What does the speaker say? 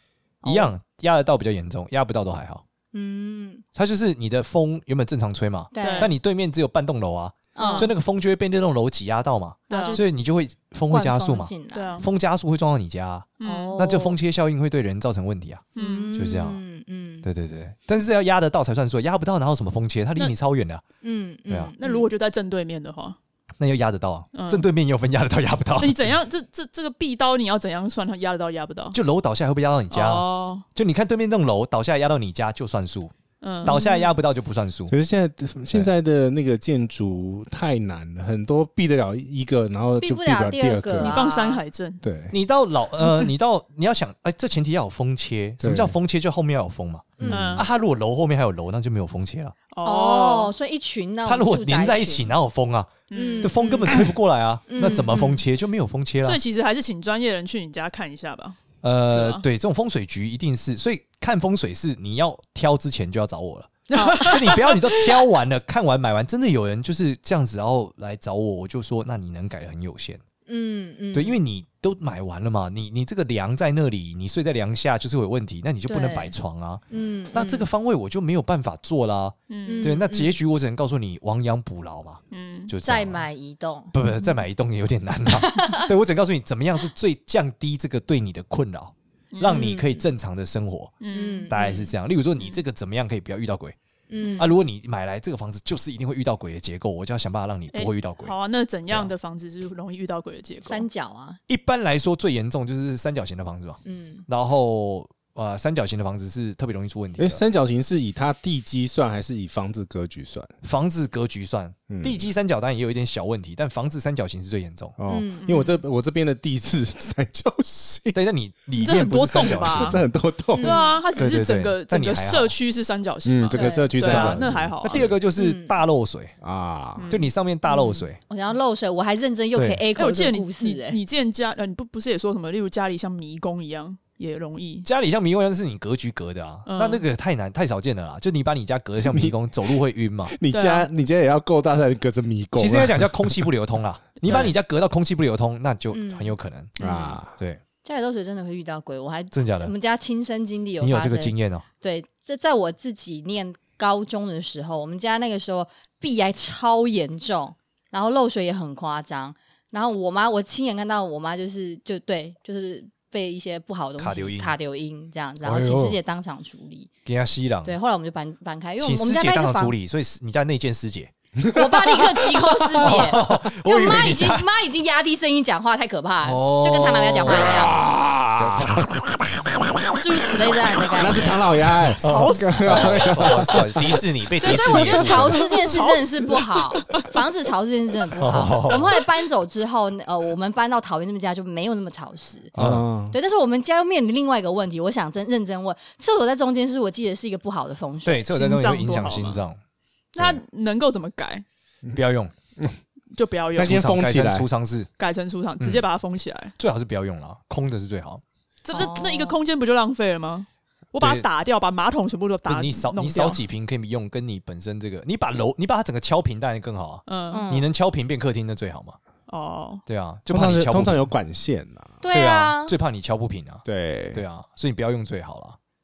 哦一样压得到比较严重，压不到都还好。嗯，它就是你的风原本正常吹嘛，对，对但你对面只有半栋楼啊，嗯所以那个风就会被那栋楼挤压到嘛，对啊就是所以你就会风会灌加速风嘛，进来哦对，啊，风加速会撞到你家啊，嗯那就风切效应会对人造成问题啊。嗯，就这样嗯嗯，对对对，但是要压得到才算数，压不到哪有什么风切？它离那你超远的啊，嗯，嗯对啊那如果就在正对面的话，那要压得到啊。嗯正对面也有分压得到压不到那，你怎样？这这这个壁刀你要怎样算？它压得到压不到？就楼倒下来会不会压到你家啊？哦，就你看对面那栋楼倒下来压到你家就算数，嗯，倒下来压不到就不算数。可是现在现在的那个建筑太难了，很多避得了一个，然后就避不了了第第二个。个你啊放山海镇，对，你到老 呃，你到你要想，哎，这前提要有风切。什么对叫风切？就后面要有风嘛。嗯嗯啊，它如果楼后面还有楼，那就没有风切了。哦，，所以一群那种它如果住宅连在一群起，哪有风啊？嗯这风根本吹不过来啊，嗯那怎么风切就没有风切所了以？其实还是请专业人去你家看一下吧。呃是吗，对，这种风水局一定是，所以看风水是你要挑之前就要找我了。哦 就你不要，你都挑完了、看完、买完，真的有人就是这样子，然后来找我，我就说，那你能改的很有限，嗯嗯，对，因为你都买完了嘛，你你这个梁在那里，你睡在梁下就是会有问题，那你就不能对摆床啊，嗯，那这个嗯方位我就没有办法做啦，嗯对，那嗯结局我只能告诉你亡羊补牢嘛，嗯，就这样再啊买移动，不不，再买一栋也有点难 啦。对我只能告诉你，怎么样是最降低这个对你的困扰，让你可以正常的生活，嗯大概是这样。例如说，你这个怎么样可以不要遇到鬼嗯啊？如果你买来这个房子就是一定会遇到鬼的结构，我就要想办法让你不会遇到鬼好。啊，那怎样的房子是容易遇到鬼的结构？三角啊，一般来说，最严重就是三角形的房子嘛，嗯，然后呃，三角形的房子是特别容易出问题哎，的。三角形是以它地基算，还是以房子格局算？房子格局算，嗯地基三角当然也有一点小问题，但房子三角形是最严重。哦嗯，因为我这我这边的地 是三角形，对，那你里这面很不多是三角栋吧形，这很多栋嗯。对啊，它只对对是对整个整但你个还好社区是三角形嗯嘛，，这个社区三对角啊形，那还好那啊。第二个就是嗯大漏水，啊，嗯就你上面大漏水，我想要漏水，我还认真又可以对 A 哎，我口记得这个你故事你哎，你之前家呃，你不不是也说什么，例如家里像迷宫一样也容易，家里像迷宫一样是你格局隔的啊，嗯那那个太难太少见了啦。就你把你家隔得像迷宫，走路会晕嘛。 你对家啊你家也要够大，才能隔着迷宫啊。其实要讲叫空气不流通 啦，你把对你家隔到空气不流通，那就嗯很有可能。 啊，对，家里漏水真的会遇到鬼，我还真的假我的？们家亲身经历有你有发这个生，经验哦？对，这在我自己念高中的时候，我们家那个时候壁癌超严重，然后漏水也很夸张，然后我妈我亲眼看到我妈就是就对就是。被一些不好的东西卡留音卡留音这样，然后哎呦请师姐当场处理。给他吸了，对，后来我们就搬搬开，因为我请们我们师家姐那当个场房处，理，所以是你家内建师 姐。我爸立刻急 call 师姐，因 我为以妈为已你经家妈已经压低声音讲话，太可怕了，哦就跟唐老鸭讲话一样，啊，诸如此类这样的感 那觉。是唐老鸭哎，哦吵死 了，哦不好意思不好意思迪士尼被迪对，士所以我尼觉得的潮湿这件事真的是不 好，防止潮湿这件事真的不哦好。我们后来搬走之后，呃，我们搬到桃园那边家就没有那么潮湿。啊，对，但是我们家又面临另外一个问题，我想真认真问，厕所在中间是我记得是一个不好的风水，对，这有在中间会影响心脏，那能够怎么改？不要用，就不要那用就，先封起来出丧事改成出厂，嗯直接把它封起来。最好是不要用了，啊空的是最好。这不是哦那一个空间不就浪费了吗？我把它对打掉，把马桶全部都打对你少弄你掉少几瓶可以用，跟你本身这个，你把楼你把它整个敲平当然更好啊。嗯嗯你能敲平变客厅那最好嘛？哦，对啊，就通怕常你是敲不通常平。有管线啦，对对啊，最怕你敲不平啊。对对啊，所以你不要用最好啦。